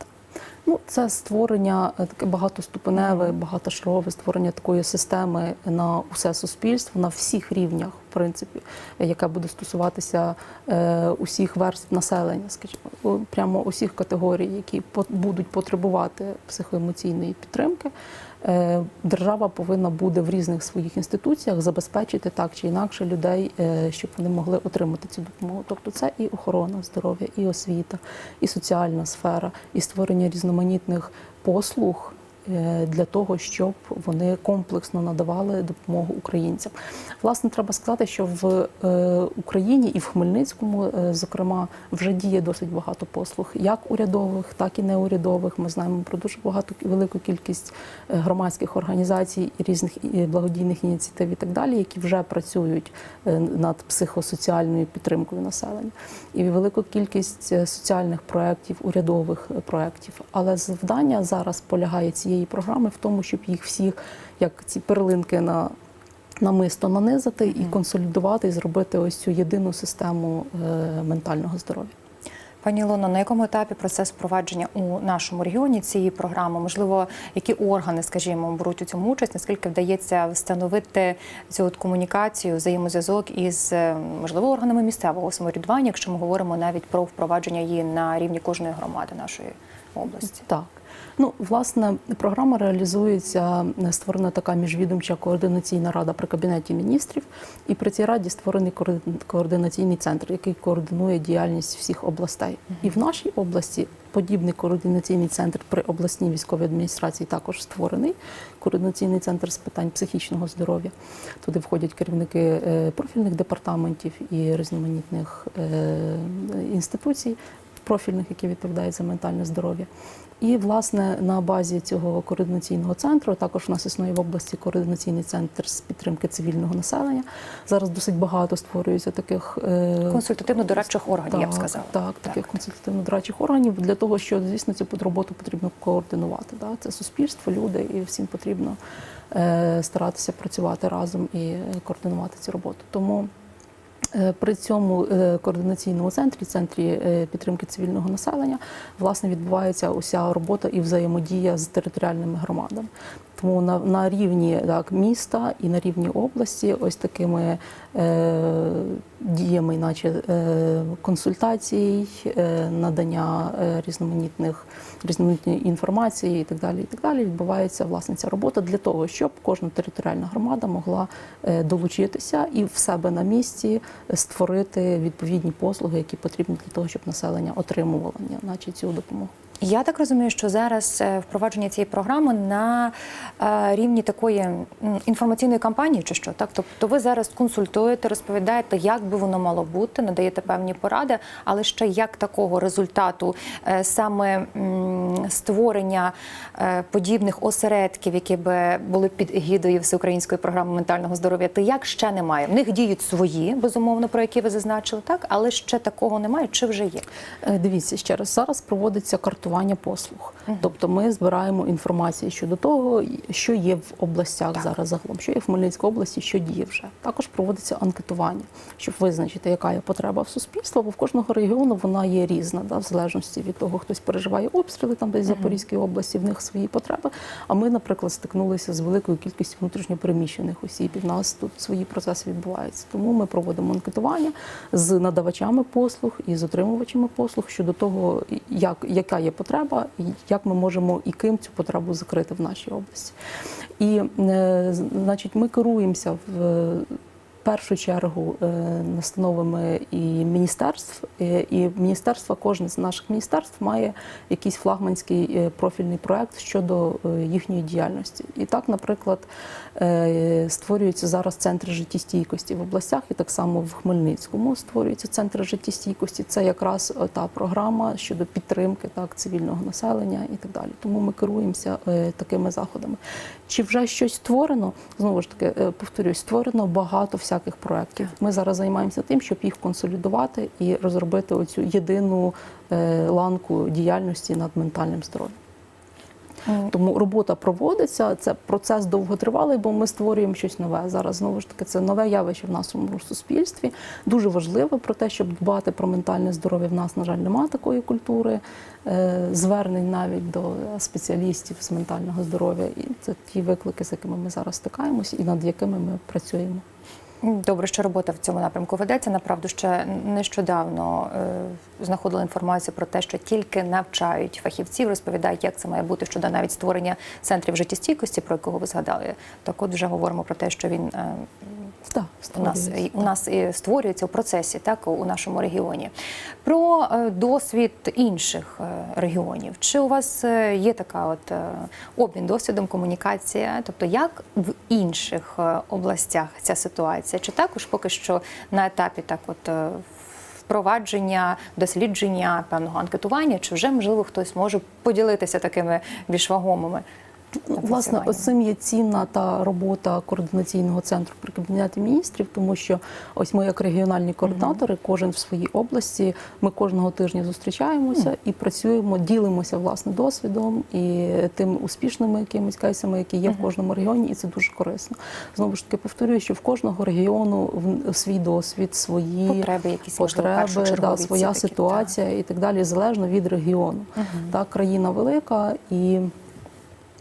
Ну, це створення е, таке багатоступеневе, багатошарове створення такої системи на усе суспільство на всіх рівнях, в принципі, яка буде стосуватися е, усіх верств населення, скажімо, прямо усіх категорій, які по- будуть потребувати психоемоційної підтримки. Е, Держава повинна буде в різних своїх інституціях забезпечити так чи інакше людей, е, щоб вони могли отримати цю допомогу. Тобто це і охорона здоров'я, і освіта, і соціальна сфера, і створення різноманітних послуг для того, щоб вони комплексно надавали допомогу українцям. Власне, треба сказати, що в е, Україні і в Хмельницькому, е, зокрема, вже діє досить багато послуг, як урядових, так і неурядових. Ми знаємо про дуже багато велику кількість е, громадських організацій і різних благодійних ініціатив і так далі, які вже працюють е, над психосоціальною підтримкою населення, і велику кількість е, соціальних проєктів, урядових е, проєктів. Але завдання зараз полягає цієї програми в тому, щоб їх всіх, як ці перлинки на намисто нанизати і консолідувати, і зробити ось цю єдину систему е, ментального здоров'я. Пані Ілоно, на якому етапі процес впровадження у нашому регіоні цієї програми? Можливо, які органи, скажімо, беруть у цьому участь? Наскільки вдається встановити цю от комунікацію, взаємозв'язок із е, можливо органами місцевого самоврядування, якщо ми говоримо навіть про впровадження її на рівні кожної громади нашої області? Так. Ну, власне, програма реалізується, е, створена така міжвідомча координаційна рада при кабінеті міністрів, і при цій раді створений координаційний центр, який координує діяльність всіх областей. І в нашій області подібний координаційний центр при обласній військовій адміністрації також створений. Координаційний центр з питань психічного здоров'я. Туди входять керівники е, профільних департаментів і різноманітних е, інституцій профільних, які відповідають за ментальне здоров'я. І власне на базі цього координаційного центру також у нас існує в області координаційний центр з підтримки цивільного населення. Зараз досить багато створюється таких е, Консультативно-дорадчих органів, я б так, сказала. Так, таких консультативно-дорадчих органів для того, що звісно цю роботу потрібно координувати. Да? Це суспільство, люди, і всім потрібно е, старатися працювати разом і е, координувати цю роботу. Тому при цьому е, координаційному центрі, центрі е, підтримки цивільного населення, власне відбувається уся робота і взаємодія з територіальними громадами. Тому на, на рівні так, міста і на рівні області ось такими е, діями, наче е, консультацій, е, надання е, різноманітних різноманітної інформації і так далі, і так далі, відбувається власне ця робота для того, щоб кожна територіальна громада могла е, долучитися і в себе на місці створити відповідні послуги, які потрібні для того, щоб населення отримувало наче цю допомогу. Я так розумію, що зараз е, впровадження цієї програми на е, рівні такої інформаційної кампанії, чи що так? Тобто ви зараз консультуєте, розповідаєте, як би воно мало бути, надаєте певні поради, але ще як такого результату е, саме створення подібних осередків, які би були під егідою всеукраїнської програми ментального здоров'я, то як ще немає? В них діють свої, безумовно, про які ви зазначили, так, але ще такого немає, чи вже є? Дивіться ще раз, зараз проводиться картування послуг. Тобто ми збираємо інформацію щодо того, що є в областях зараз загалом, що є в Хмельницькій області, що діє вже. Також проводиться анкетування, щоб визначити, яка є потреба в суспільстві, бо в кожного регіону вона є різна, да, в залежності від того, хтось переживає обстріли там десь в Запорізькій області, в них свої потреби. А ми, наприклад, стикнулися з великою кількістю внутрішньопереміщених осіб, і в нас тут свої процеси відбуваються. Тому ми проводимо анкетування з надавачами послуг і з отримувачами послуг щодо того, як, яка є потреба, і як ми можемо і ким цю потребу закрити в нашій області. І е, значить, ми керуємося в першу чергу е, настановами і міністерств, Е, і міністерства, кожне з наших міністерств має якийсь флагманський е, профільний проект щодо їхньої діяльності. І так, наприклад, створюються зараз центри життєстійкості в областях, і так само в Хмельницькому створюються центри життєстійкості. Це якраз та програма щодо підтримки так цивільного населення і так далі. Тому ми керуємося такими заходами. Чи вже щось створено? Знову ж таки, повторюсь, створено багато всяких проєктів. Ми зараз займаємося тим, щоб їх консолідувати і розробити оцю єдину е, ланку діяльності над ментальним здоров'ям. Тому робота проводиться. Це процес довготривалий, бо ми створюємо щось нове. Зараз знову ж таки це нове явище в нашому суспільстві. Дуже важливо про те, щоб дбати про ментальне здоров'я. В нас, на жаль, немає такої культури е, звернень навіть до спеціалістів з ментального здоров'я. І це ті виклики, з якими ми зараз стикаємося, і над якими ми працюємо. Добре, що робота в цьому напрямку ведеться. Направду ще нещодавно е, знаходила інформацію про те, що тільки навчають фахівців, розповідають, як це має бути щодо навіть створення центрів життєстійкості, про якого ви згадали. Так, от вже говоримо про те, що він е, У нас у нас і створюється у процесі, так у нашому регіоні. Про е, досвід інших е, регіонів. Чи у вас е, є така от обмін досвідом, комунікація? Тобто, як в інших областях ця ситуація? Чи також поки що на етапі так, от впровадження, дослідження певного анкетування, чи вже можливо хтось може поділитися такими більш вагомими? Власне, оцим є цінна та робота координаційного центру при кабінеті міністрів, тому що ось ми, як регіональні координатори, кожен в своїй області, ми кожного тижня зустрічаємося і працюємо, ділимося власне досвідом і тими успішними якимись кейсами, які є в кожному регіоні, і це дуже корисно. Знову ж таки, повторюю, що в кожного регіону свій досвід, свої Потреби якісь, потреби, да, своя ситуація і так далі, залежно від регіону. Та країна велика і.